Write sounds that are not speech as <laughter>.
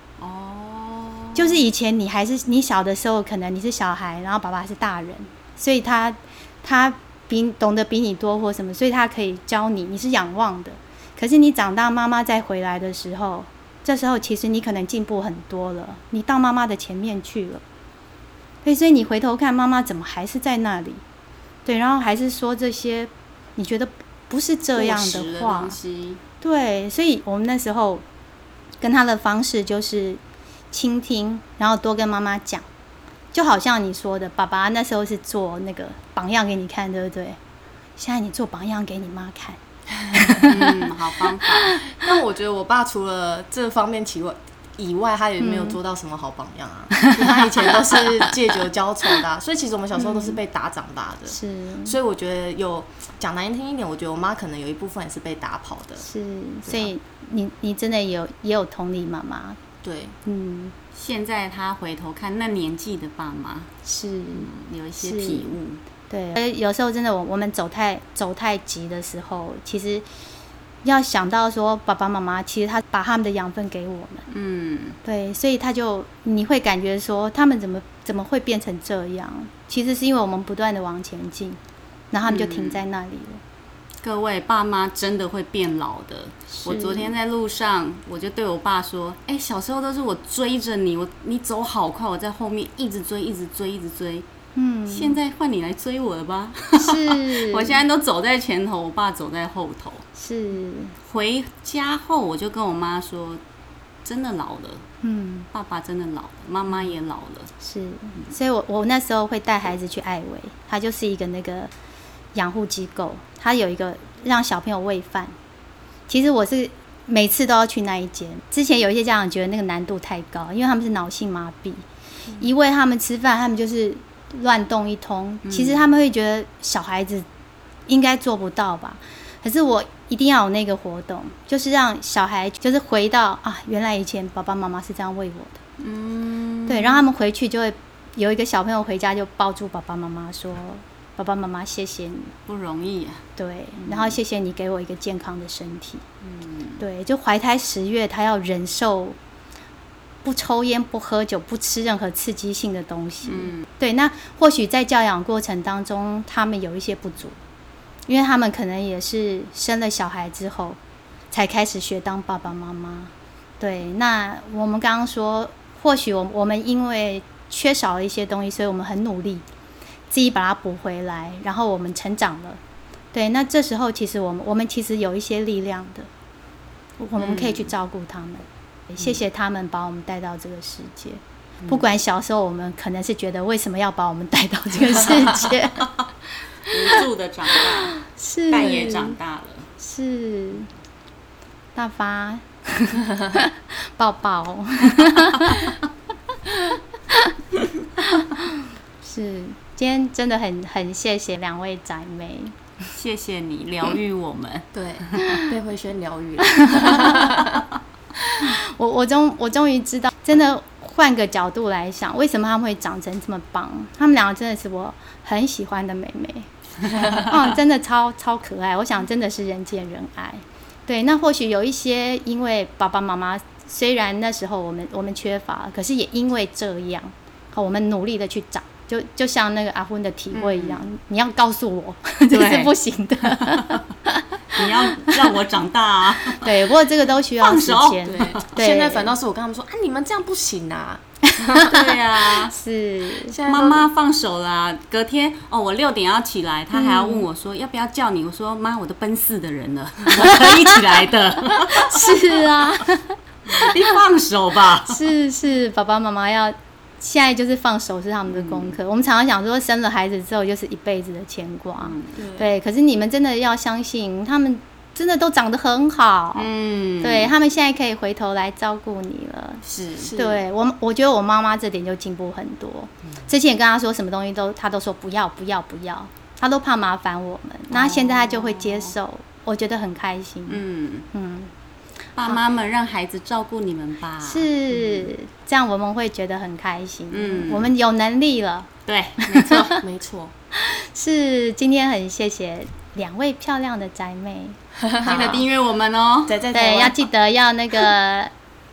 哦，就是以前你还是你小的时候，可能你是小孩，然后爸爸是大人，所以他他比懂得比你多或什么，所以他可以教你，你是仰望的。可是你长大，妈妈再回来的时候，这时候其实你可能进步很多了，你到妈妈的前面去了。所以，所以你回头看妈妈怎么还是在那里？对，然后还是说这些你觉得不是这样的话。对，所以我们那时候跟他的方式就是倾听，然后多跟妈妈讲，就好像你说的，爸爸那时候是做那个榜样给你看，对不对？现在你做榜样给你妈看。嗯，好方法。那我觉得我爸除了这方面以外，以外他也没有做到什么好榜样啊。<laughs> 他以前都是借酒浇愁的，所以其实我们小时候都是被打长大的。<laughs> 是，所以我觉得有讲难听一点，我觉得我妈可能有一部分也是被打跑的。是，所以你你真的有也有同理妈妈。对，嗯，现在他回头看那年纪的爸妈，是有一些体悟。对，有时候真的，我我们走太走太急的时候，其实要想到说，爸爸妈妈其实他把他们的养分给我们，嗯，对，所以他就你会感觉说，他们怎么怎么会变成这样？其实是因为我们不断的往前进，然后他们就停在那里了。各位爸妈真的会变老的。我昨天在路上，我就对我爸说：“哎，小时候都是我追着你，我你走好快，我在后面一直追，一直追，一直追。”嗯，现在换你来追我了吧？是，<laughs> 我现在都走在前头，我爸走在后头。是，回家后我就跟我妈说，真的老了。嗯，爸爸真的老了，妈妈也老了。是，所以我我那时候会带孩子去艾维，他就是一个那个养护机构，他有一个让小朋友喂饭。其实我是每次都要去那一间。之前有一些家长觉得那个难度太高，因为他们是脑性麻痹，一喂他们吃饭，他们就是。乱动一通，其实他们会觉得小孩子应该做不到吧？可是我一定要有那个活动，就是让小孩就是回到啊，原来以前爸爸妈妈是这样喂我的。嗯，对，然后他们回去就会有一个小朋友回家就抱住爸爸妈妈说：“爸爸妈妈，谢谢你，不容易啊。”对，然后谢谢你给我一个健康的身体。嗯，对，就怀胎十月，他要忍受。不抽烟，不喝酒，不吃任何刺激性的东西。嗯，对。那或许在教养过程当中，他们有一些不足，因为他们可能也是生了小孩之后，才开始学当爸爸妈妈。对。那我们刚刚说，或许我我们因为缺少了一些东西，所以我们很努力，自己把它补回来，然后我们成长了。对。那这时候，其实我们我们其实有一些力量的，我们可以去照顾他们。谢谢他们把我们带到这个世界，不管小时候我们可能是觉得为什么要把我们带到这个世界，无助的长大，是，但也长大了，是，大发，<laughs> 抱抱，<laughs> 是，今天真的很很谢谢两位宅妹，谢谢你疗愈我们，对，被慧轩疗愈了。我我终我终于知道，真的换个角度来想，为什么他们会长成这么棒？他们两个真的是我很喜欢的妹妹，<laughs> 嗯，真的超超可爱。我想真的是人见人爱。对，那或许有一些因为爸爸妈妈虽然那时候我们我们缺乏，可是也因为这样，好我们努力的去长，就就像那个阿芬的体会一样，你要告诉我 <laughs> 这是不行的。<laughs> 你要让我长大啊！<laughs> 对，不过这个都需要时间。对，现在反倒是我跟他们说啊，你们这样不行啊！对啊，是。妈妈放手啦。隔天哦，我六点要起来，他还要问我说要不要叫你。我说妈，我都奔四的人了，我可以起来的。是啊，你放手吧。是是，爸爸妈妈要。现在就是放手是他们的功课。我们常常想说，生了孩子之后就是一辈子的牵挂。对，可是你们真的要相信，他们真的都长得很好，嗯，对他们现在可以回头来照顾你了。是是对我，我觉得我妈妈这点就进步很多。之前跟她说什么东西都，她都说不要不要不要，她都怕麻烦我们。那现在她就会接受，我觉得很开心。嗯，嗯，爸妈们让孩子照顾你们吧。是这样，我们会觉得很开心。嗯我们有能力了。对，<laughs> 没错。没错，是今天很谢谢两位漂亮的宅妹。记得订阅我们哦。在在台对，湾要记得要那个